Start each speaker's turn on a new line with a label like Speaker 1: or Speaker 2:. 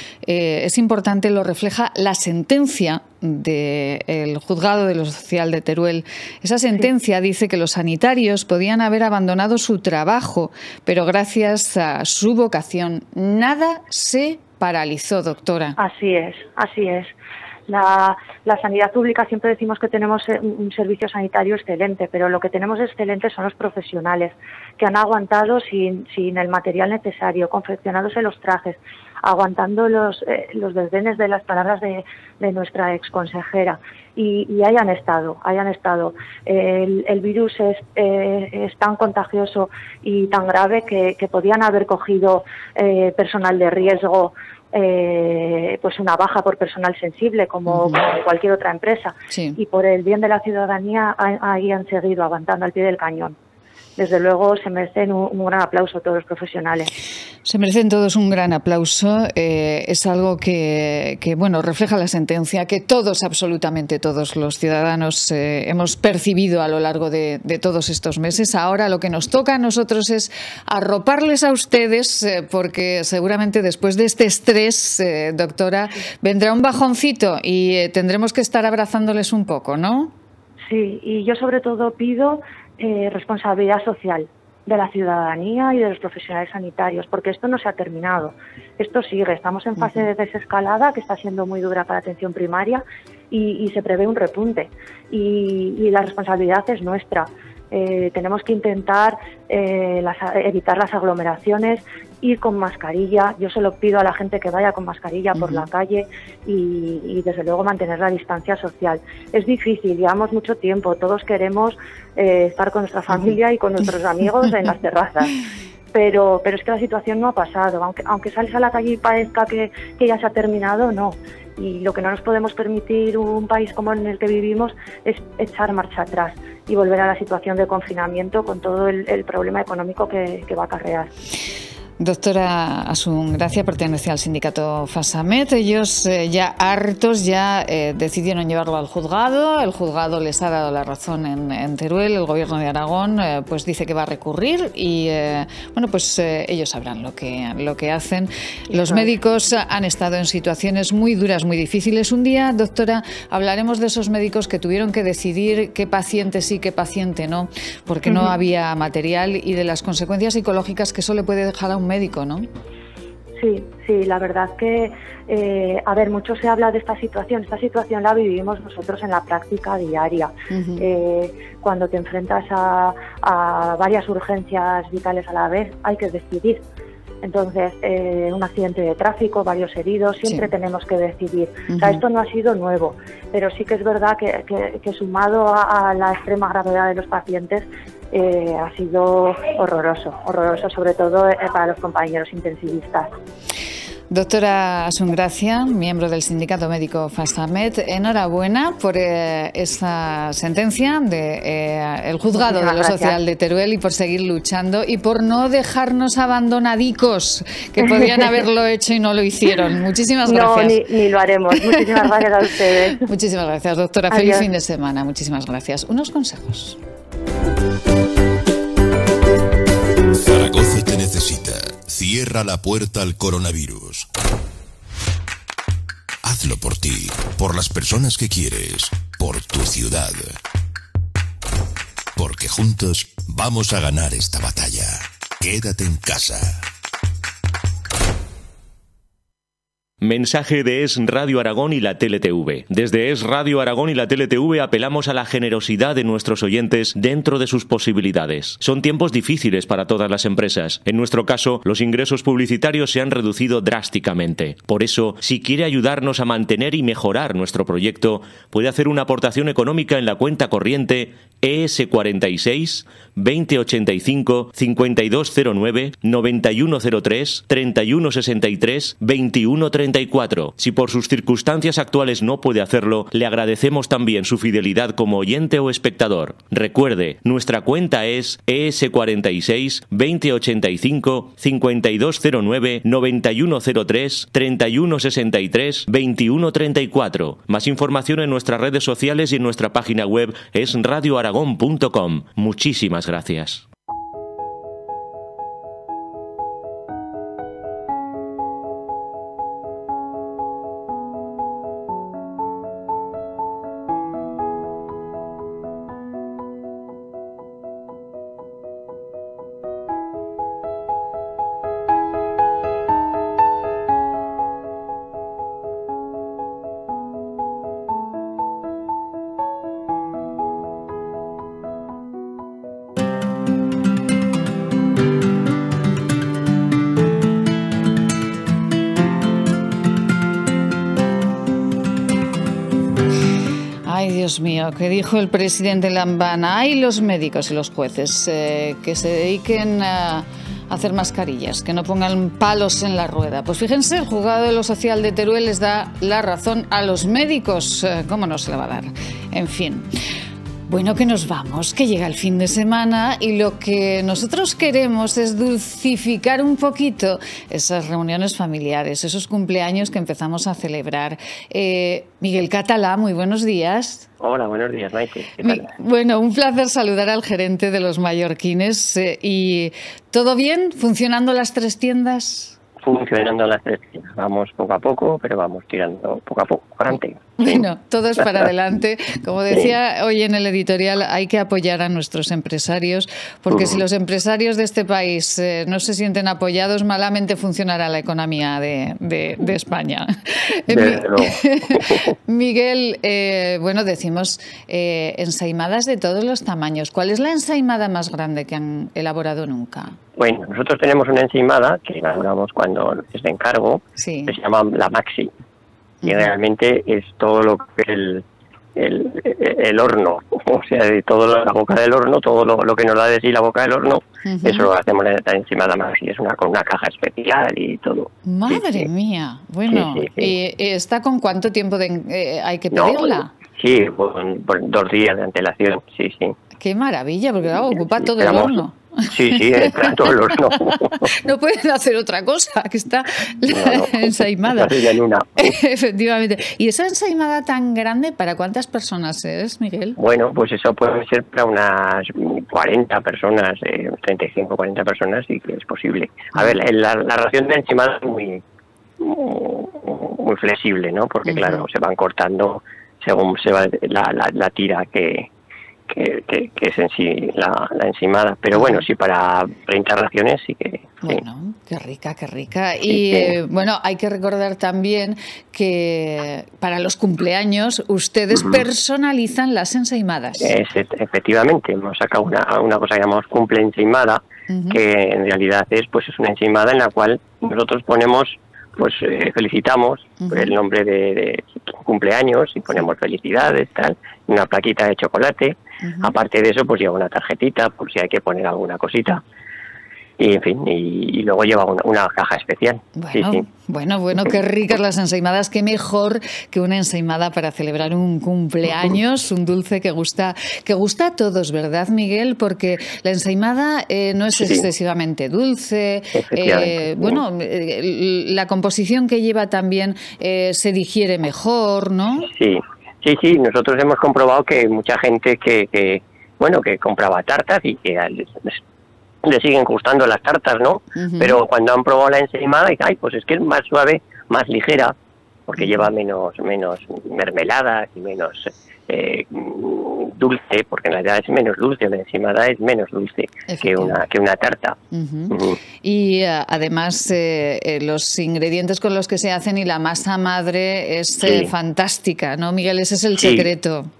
Speaker 1: eh, es importante, lo refleja la sentencia del juzgado de lo social de Teruel. Esa sentencia dice que los sanitarios podían haber abandonado su trabajo, pero gracias a su vocación nada se paralizó, doctora.
Speaker 2: Así es, así es. La, sanidad pública siempre decimos que tenemos eh, un servicio sanitario excelente, pero lo que tenemos excelente son los profesionales que han aguantado sin, sin el material necesario, confeccionándose los trajes, aguantando los, eh, los desdenes de las palabras de, de nuestra exconsejera. Y, y hayan estado, hayan estado. El, el virus es, eh, es, tan contagioso y tan grave que, que podían haber cogido eh, personal de riesgo eh, pues una baja por personal sensible como, cualquier otra empresa y por el bien de la ciudadanía ahí han seguido aguantando al pie del cañón desde luego se merecen un, gran aplauso todos los profesionales.
Speaker 1: Se merecen todos un gran aplauso. Eh, es algo que, bueno, refleja la sentencia que todos, absolutamente todos los ciudadanos eh, hemos percibido a lo largo de, todos estos meses. Ahora lo que nos toca a nosotros es arroparles a ustedes, eh, porque seguramente después de este estrés, doctora, vendrá un bajoncito y tendremos que estar abrazándoles un poco, ¿no?
Speaker 2: Sí, y yo sobre todo pido eh, responsabilidad social de la ciudadanía y de los profesionales sanitarios, porque esto no se ha terminado. Esto sigue. Estamos en fase de desescalada que está siendo muy dura para atención primaria y, se prevé un repunte. y la responsabilidad es nuestra. Eh, tenemos que intentar eh, evitar las aglomeraciones, ir con mascarilla. Yo se lo pido a la gente que vaya con mascarilla por la calle y, desde luego mantener la distancia social. Es difícil, llevamos mucho tiempo, todos queremos eh, estar con nuestra familia y con nuestros amigos en las terrazas. Pero, pero es que la situación no ha pasado. Aunque, aunque sales a la calle y parezca que, que ya se ha terminado, no y lo que no nos podemos permitir un país como en el que vivimos es echar marcha atrás y volver a la situación de confinamiento con todo el, problema económico que, que va a acarrear.
Speaker 1: Doctora Asun Gracia pertenece al sindicato FASAMET. Ellos eh, ya hartos ya eh, decidieron llevarlo al juzgado. El juzgado les ha dado la razón en, Teruel. El gobierno de Aragón eh, pues dice que va a recurrir y bueno pues ellos sabrán lo que lo que hacen. Los médicos han estado en situaciones muy duras, muy difíciles. Un día, doctora, hablaremos de esos médicos que tuvieron que decidir qué paciente sí, qué paciente no, porque no había material y de las consecuencias psicológicas que eso le puede dejar a un médico, ¿no?
Speaker 2: Sí, sí, la verdad que, eh, a ver, mucho se habla de esta situación. Esta situación la vivimos nosotros en la práctica diaria. Eh, cuando te enfrentas a, varias urgencias vitales a la vez, hay que decidir. Entonces, eh, un accidente de tráfico, varios heridos, siempre tenemos que decidir. O sea, esto no ha sido nuevo, pero sí que es verdad que, sumado a, la extrema gravedad de los pacientes, eh, ha sido horroroso, horroroso sobre todo eh, para los compañeros intensivistas.
Speaker 1: Doctora Asungracia, miembro del Sindicato Médico FASAMED, enhorabuena por eh, esa sentencia del de, juzgado de lo social de Teruel y por seguir luchando y por no dejarnos abandonadicos, que podrían haberlo hecho y no lo hicieron. Muchísimas gracias.
Speaker 2: No, ni, lo haremos. Muchísimas gracias a ustedes.
Speaker 1: Muchísimas gracias, doctora. Feliz fin de semana. Muchísimas gracias. Unos consejos.
Speaker 3: Necesita. Cierra la puerta al coronavirus. Hazlo por ti, por las personas que quieres, por tu ciudad. Porque juntos vamos a ganar esta batalla. Quédate en casa.
Speaker 4: Mensaje de Es Radio Aragón y la TLTV. Desde Es Radio Aragón y la TLTV apelamos a la generosidad de nuestros oyentes dentro de sus posibilidades. Son tiempos difíciles para todas las empresas. En nuestro caso, los ingresos publicitarios se han reducido drásticamente. Por eso, si quiere ayudarnos a mantener y mejorar nuestro proyecto, puede hacer una aportación económica en la cuenta corriente ES46 2085 5209 9103 3163 2133 si por sus circunstancias actuales no puede hacerlo, le agradecemos también su fidelidad como oyente o espectador. Recuerde, nuestra cuenta es ES46 2085 5209 9103 3163 2134. Más información en nuestras redes sociales y en nuestra página web es radioaragón.com. Muchísimas gracias.
Speaker 1: Dios mío, que dijo el presidente Lambana, hay los médicos y los jueces eh, que se dediquen a hacer mascarillas, que no pongan palos en la rueda. Pues fíjense, el juzgado de lo social de Teruel les da la razón a los médicos. Eh, ¿Cómo no se le va a dar? En fin. Bueno, que nos vamos, que llega el fin de semana y lo que nosotros queremos es dulcificar un poquito esas reuniones familiares, esos cumpleaños que empezamos a celebrar. Eh, Miguel Catalá, muy buenos días.
Speaker 5: Hola, buenos días, Maite.
Speaker 1: Bueno, un placer saludar al gerente de los mallorquines. Eh, ¿Y todo bien? ¿Funcionando las tres tiendas?
Speaker 5: Funcionando las tres Vamos poco a poco, pero vamos tirando poco a poco, adelante.
Speaker 1: Bueno, todo es para adelante. Como decía hoy en el editorial, hay que apoyar a nuestros empresarios, porque si los empresarios de este país eh, no se sienten apoyados, malamente funcionará la economía de, de, España. Miguel, eh, bueno, decimos eh, ensaimadas de todos los tamaños. ¿Cuál es la ensaimada más grande que han elaborado nunca?
Speaker 5: Bueno, nosotros tenemos una enzimada que elaboramos cuando es de encargo, que se llama la Maxi. Y realmente es todo lo que el, el, el, horno, o sea, de toda la boca del horno, todo lo, que nos da de sí la boca del horno, eso lo hacemos en la encimada Maxi, es una con una caja especial y todo.
Speaker 1: Madre mía, bueno, ¿y está con cuánto tiempo de, eh, hay que pedirla?
Speaker 5: sí, por, dos días de antelación, sí, sí.
Speaker 1: Qué maravilla, porque ocupa todo el horno.
Speaker 5: Sí, sí, está todos los no.
Speaker 1: no pueden hacer otra cosa, que está la ensaimada. Efectivamente. ¿Y esa ensaimada tan grande, para cuántas personas es, Miguel?
Speaker 5: Bueno, pues eso puede ser para unas 40 personas, eh, 35, 40 personas, y que es posible. A ver, la, ración de ensaimada es muy, muy flexible, ¿no? Porque, claro, se van cortando según se va la, la tira que, que, es en sí la, enzimada. Pero bueno, sí, para 30 raciones sí que...
Speaker 1: Bueno, qué rica, qué rica. Y eh, bueno, hay que recordar también que para los cumpleaños ustedes personalizan las ensaimadas.
Speaker 5: efectivamente, hemos sacado una, una cosa que llamamos cumple ensaimada, que en realidad es pues es una ensaimada en la cual nosotros ponemos pues eh, felicitamos el nombre de, cumpleaños y ponemos felicidades, tal, una plaquita de chocolate. Aparte de eso, pues lleva una tarjetita por si hay que poner alguna cosita y en fin, y, luego lleva una, caja especial.
Speaker 1: Bueno, bueno, bueno, qué ricas las ensaimadas, qué mejor que una ensaimada para celebrar un cumpleaños, un dulce que gusta, que gusta a todos, ¿verdad, Miguel? Porque la ensaimada eh, no es excesivamente dulce, eh, bueno, eh, la composición que lleva también se digiere mejor, ¿no?
Speaker 5: Sí, sí, sí, nosotros hemos comprobado que mucha gente que, que bueno, que compraba tartas y que le siguen gustando las tartas, ¿no? Pero cuando han probado la ensaimada, dicen, ay, pues es que es más suave, más ligera, porque lleva menos, menos mermeladas y menos eh, dulce, porque en realidad es menos dulce, la encimada es menos dulce que una, que una tarta.
Speaker 1: Y eh, además eh, eh, los ingredientes con los que se hacen y la masa madre es fantástica, ¿no, Miguel? Ese es el secreto.